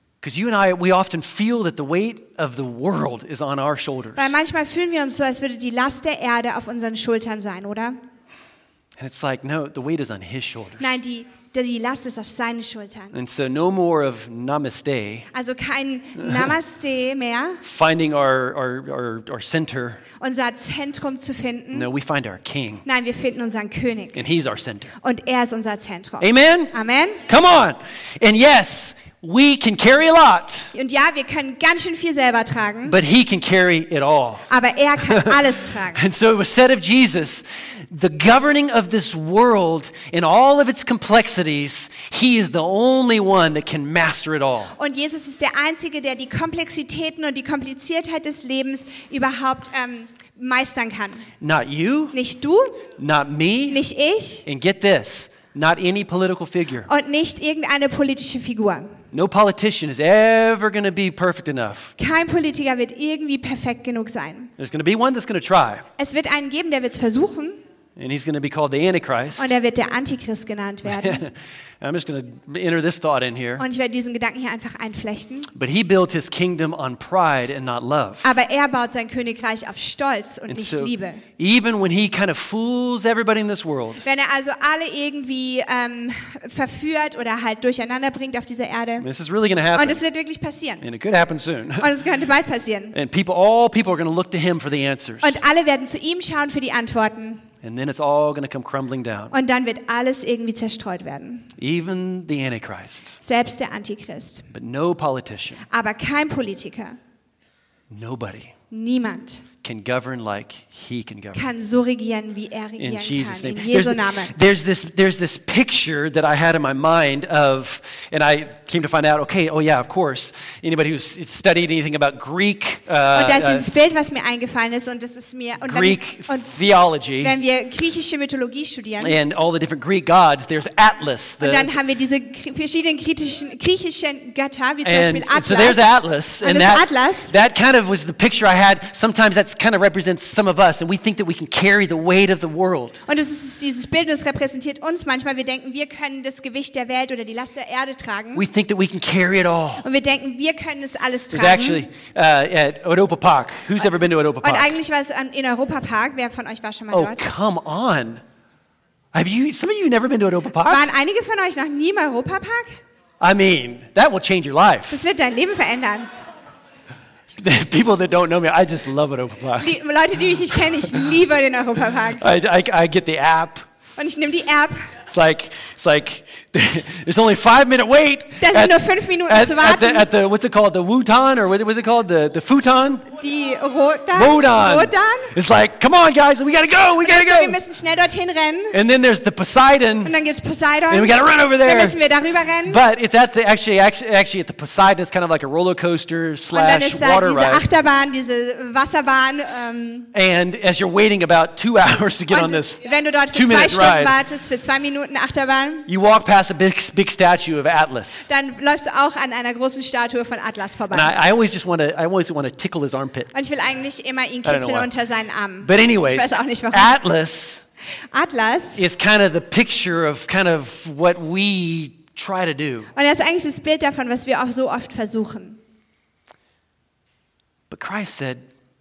Because you and I, we often feel that the weight of the world is on our shoulders. weil manchmal fühlen wir uns so, als würde die Last der Erde auf unseren Schultern sein, oder? And it's like, no, the weight is on his shoulders. Nein, die, die Last ist auf seinen Schultern. And so, no more of namaste, Also kein Namaste mehr, finding our, our, our, our center. unser Zentrum zu finden. No, we find our king, Nein, wir finden unseren König. and he's our center. Und er ist unser Zentrum. Amen? Amen. Come on. And yes, we can carry a lot, Und ja, wir können ganz schön viel selber tragen, but he can carry it all. aber er kann alles tragen. And so it was said of Jesus, the governing of this world in all of its complexities, he is the only one that can master it all. Und Jesus ist der Einzige, der die Komplexitäten und die Kompliziertheit des Lebens überhaupt ähm, meistern kann. Not you, Nicht du, not me, nicht ich and get this, not any political figure. und nicht irgendeine politische Figur. No politician is ever going to be perfect enough. Kein Politiker wird irgendwie perfekt genug sein. There's going to be one that's going to try, Es wird einen geben, der wird es versuchen and he's going to be called the Antichrist. und er wird der Antichrist genannt werden. I'm just going to enter this thought in here. Und ich werde diesen Gedanken hier einfach einflechten. But he built his kingdom on pride and not love. Aber er baut sein Königreich auf Stolz und And nicht so, Liebe. even when he kind of fools everybody in this world, Wenn er also alle irgendwie ähm, verführt oder halt durcheinander bringt auf dieser Erde. this is really going to Und happen, es wird wirklich passieren. and it could happen soon. Und es könnte bald passieren. and people, all people are going to look to him for the answers, Und alle werden zu ihm schauen für die Antworten. and then it's all going to come crumbling down. Und dann wird alles irgendwie zerstreut werden. Even the Antichrist, Selbst der Antichrist. but no politician, Aber kein Politiker, nobody niemand can govern like he can govern. kann so regieren, wie er regieren in Jesus' kann. name. In There's, uh, Jesu Name. there's this there's this picture that I had in my mind of, and I came to find out. Okay, oh yeah, of course. Anybody who's studied anything about Greek uh, Und da ist uh, dieses Bild, was mir eingefallen ist. Und das ist mir... Und, Greek dann, und theology wenn wir griechische Mythologie studieren, and all the different Greek gods, there's Atlas. und dann The, haben wir diese gr- verschiedenen griechischen, griechischen Götter, wie zum and, Beispiel and Atlas. so there's Atlas, Und and das that, Atlas. that kind of was the picture I had. Sometimes that's kind of represents some of us, and we think that we can carry the weight of the world. Und es ist dieses Bild, und es repräsentiert uns manchmal. Wir denken, wir können das Gewicht der Welt oder die Last der Erde tragen. We think that we can carry it all. Und wir denken, wir können es alles It was tragen. actually uh, at Europa Park. Who's ever been to Europa und Park? eigentlich war es an- in Europa Park. Wer von euch war schon mal Oh, dort? come on. Have you, some of you never been to Adobe Park? Waren einige von euch noch nie im Europa Park? I mean, that will change your life. Das wird dein Leben verändern. The People that don't know me, I just love Adobe Park. Die Leute, die mich nicht kennen, ich liebe den Europa Park. I, I, I get the app. Und ich nehme die App. It's like, it's like, there's only five minute wait. Da sind nur fünf Minuten at, zu at the, warten. at the, what's it called? The Wutan, or what was it called? The, the futon? Die Rotan. Rodan. Rodan. It's like, come on, guys, we gotta go, we gotta Also, wir go. müssen schnell dorthin rennen. And then there's the Und Poseidon, dann gibt's Poseidon. and we gotta run over Dann there. müssen wir darüber rennen. But it's at the actually, actually, actually at the Poseidon. It's kind of like a roller coaster Und dann slash ist da water diese ride. Achterbahn, diese Wasserbahn. Ähm, And as you're waiting about two hours to get on und this wenn du dort für zwei two-minute Stunden ride, wartest, für zwei Minuten Achterbahn, you walk past a big, big statue of Atlas. dann läufst du auch an einer großen Statue von Atlas And vorbei. I, I always just want to, I always want to tickle his armpit. Und ich will eigentlich immer ihn don't know kitzeln why. unter seinen Armen. But anyways, ich weiß auch nicht warum. Atlas Atlas. is kind of the picture of kind of what we try to do. Und das ist eigentlich das Bild davon, was wir auch so oft versuchen. But Christ said,